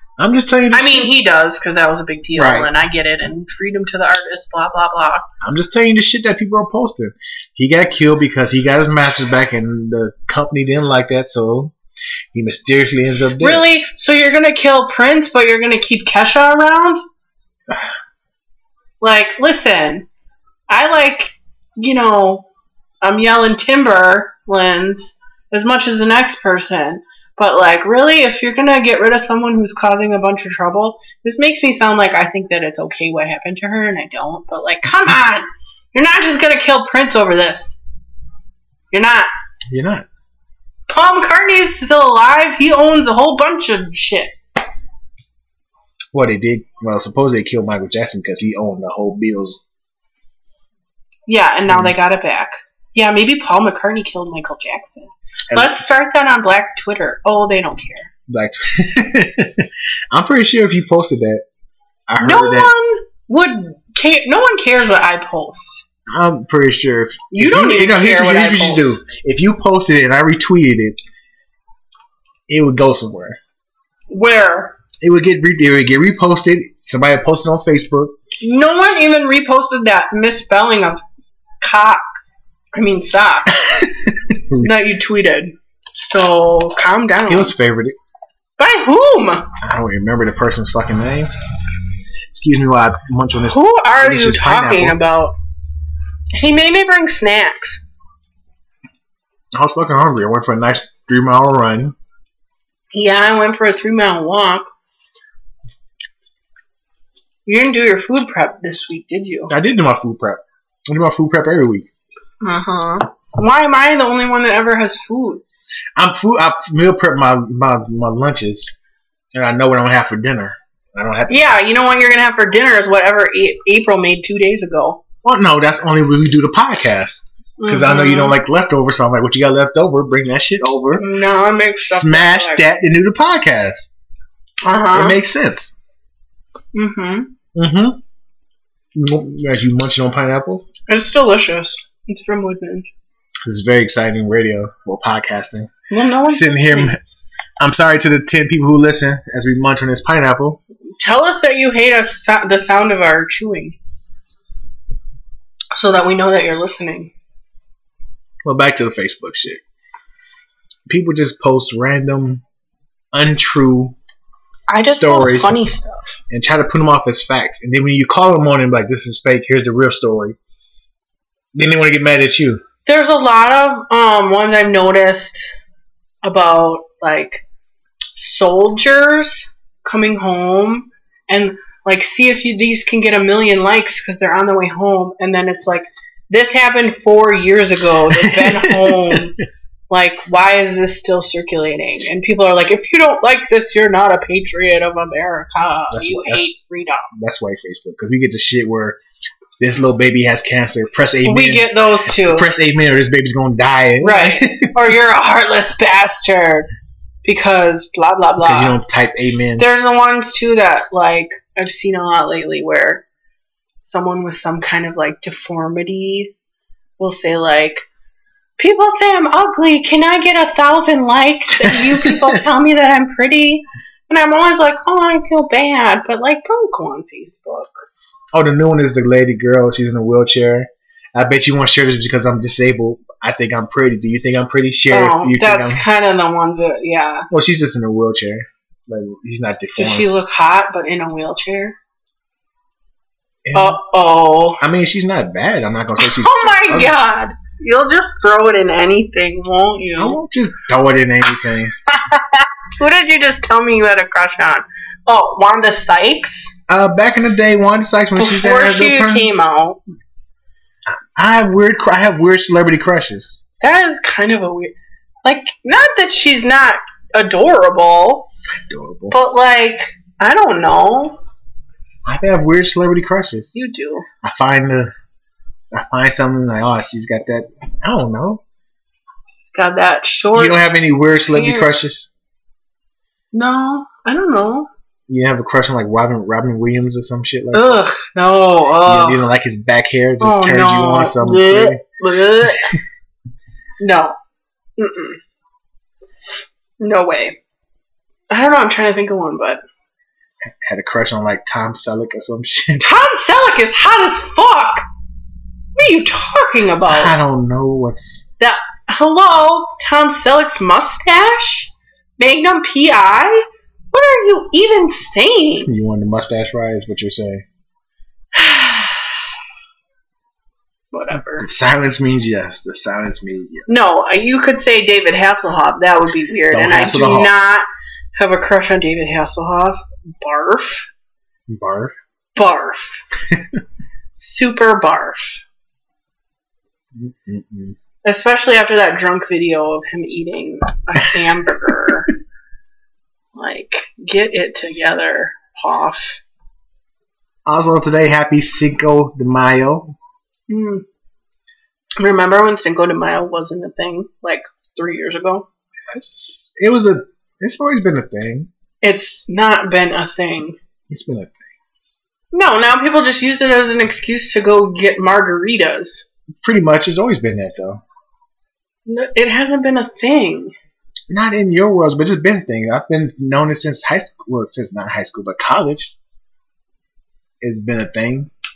I'm just telling you. the I mean, he does because that was a big deal, Right. and I get it. And freedom to the artist, blah blah blah. I'm just telling you the shit that people are posting. He got killed because he got his masters back, and the company didn't like that, so he mysteriously ends up dead. Really? So you're gonna kill Prince, but you're gonna keep Kesha around? Like, listen, I like, you know, I'm yelling Timberlands as much as the next person, but like, really, if you're gonna get rid of someone who's causing a bunch of trouble, this makes me sound like I think that it's okay what happened to her, and I don't. But like, come on, you're not just gonna kill Prince over this. You're not. You're not. Paul McCartney's still alive. He owns a whole bunch of shit. Well, they did. Well, suppose they killed Michael Jackson because he owned the whole Bills. Yeah, and now Hmm. they got it back. Yeah, maybe Paul McCartney killed Michael Jackson. And- Let's start that on Black Twitter. Oh, they don't care. Like, I'm pretty sure if you posted that, I heard No that. one would care. No one cares what I post. I'm pretty sure. If, You if don't you, even know, here's, care what here's I what you post. do. If you posted it and I retweeted it, it would go somewhere. Where? It would get re- it would get reposted. Somebody posted on Facebook. No one even reposted that misspelling of cock. I mean sock that you tweeted. So calm down. It was favorited. By whom? I don't remember the person's fucking name. Excuse me while I munch on this. Who are This you is talking pineapple. about? He made me bring snacks. I was fucking hungry. I went for a nice three mile run. Yeah, I went for a three mile walk. You didn't do your food prep this week, did you? I did do my food prep. I do my food prep every week. Uh Uh-huh. huh. Why am I the only one that ever has food? I'm food. I meal prep my, my my lunches, and I know what I'm gonna have for dinner. I don't have to. Yeah, you know what you're gonna have for dinner is whatever a- April made two days ago. Well, oh, no, that's only when we do the podcast because I know you don't like leftovers. So I'm like, what you got left over? Bring that shit over. Mm-hmm. No, I make stuff. Smash that and do the podcast. Uh huh. It makes sense. mm-hmm. Mm-hmm. As you munching on pineapple, It's delicious. It's from Woodman's. this is very exciting radio or podcasting. Well, no one Sitting here, I'm sorry to the ten people who listen as we munch on this pineapple. Tell us that you hate us so- the sound of our chewing, so that we know that you're listening. Well, back to the Facebook shit. People just post random, untrue, I just Stories. post funny stuff. and try to put them off as facts. And then when you call them on and be like, "This is fake. Here's the real story," then they want to get mad at you. There's a lot of um ones I've noticed about like soldiers coming home and like see if you these can get a million likes because they're on the way home, and then it's like this happened four years ago. They've been home. Like, why is this still circulating? And people are like, if you don't like this, you're not a patriot of America. That's you what- that's- hate freedom. That's why Facebook, because we get the shit where this little baby has cancer. Press amen. We get those too. press amen, or this baby's gonna die. Right. or you're a heartless bastard because blah blah Because you blah. don't type amen. They're the ones too that like I've seen a lot lately where someone with some kind of like deformity will say like people say I'm ugly, can I get a thousand likes and you people tell me that I'm pretty? And I'm always like, Oh, I feel bad but like don't go on Facebook. Oh, the new one is the lady girl. She's in a wheelchair. I bet you won't share this because I'm disabled. I think I'm pretty. Do you think I'm pretty? Share. if Oh, you think that's I'm. kind of the ones that yeah. Well, she's just in a wheelchair. Like she's not Does deformed. she look hot but in a wheelchair? And- Uh oh. I mean, she's not bad. I'm not gonna say she's. Oh my Okay. god! You'll just throw it in anything, won't I you? won't just throw it in anything. Who did you just tell me you had a crush on? Oh, Wanda Sykes? Uh, back in the day, Wanda Sykes when she Before had she her came out. I have weird. cr- I have weird celebrity crushes. That is kind of a weird. Like, not that she's not adorable, Adorable. but like, I don't know. I have weird celebrity crushes. You do. I find the. I find something like, oh, she's got that. I don't know. Got that You short. don't have any weird celebrity Weird. crushes. No, I don't know. You have a crush on like Robin Robin Williams or some shit like. that? Ugh, no. oh. You, Ugh. don't- you don't like his back hair. Just Oh, turns no. you on some. Blech. shit. Blech. no. Mm-mm. No way. I don't know. I'm trying to think of one, but Had a crush on like Tom Selleck or some shit. Tom Selleck is hot as fuck. What are you talking I about? don't know what's. That hello, Tom Selleck's mustache, Magnum PI. What are you even saying? You want the mustache ride? Is what you're saying? Whatever. The silence means yes. The silence means yes. No, uh, you could say David Hasselhoff. That would be weird, Don't and I do Hasselhoff. not have a crush on David Hasselhoff. Barf. Barf. barf. Super barf. Mm-mm. Especially after that drunk video of him eating a hamburger. like, get it together, Hoff. Also today, happy Cinco de Mayo. Mm. Remember when Cinco de Mayo wasn't a thing, like three years ago? It was a. It's always been a thing. It's not been a thing. It's been a. No, now people just use it as an excuse to go get margaritas. Pretty much, it's always been that though. No, It hasn't been a thing. Not in your worlds, but it's been a thing. I've been known it since high school. Well, since not high school, but college. has been a thing.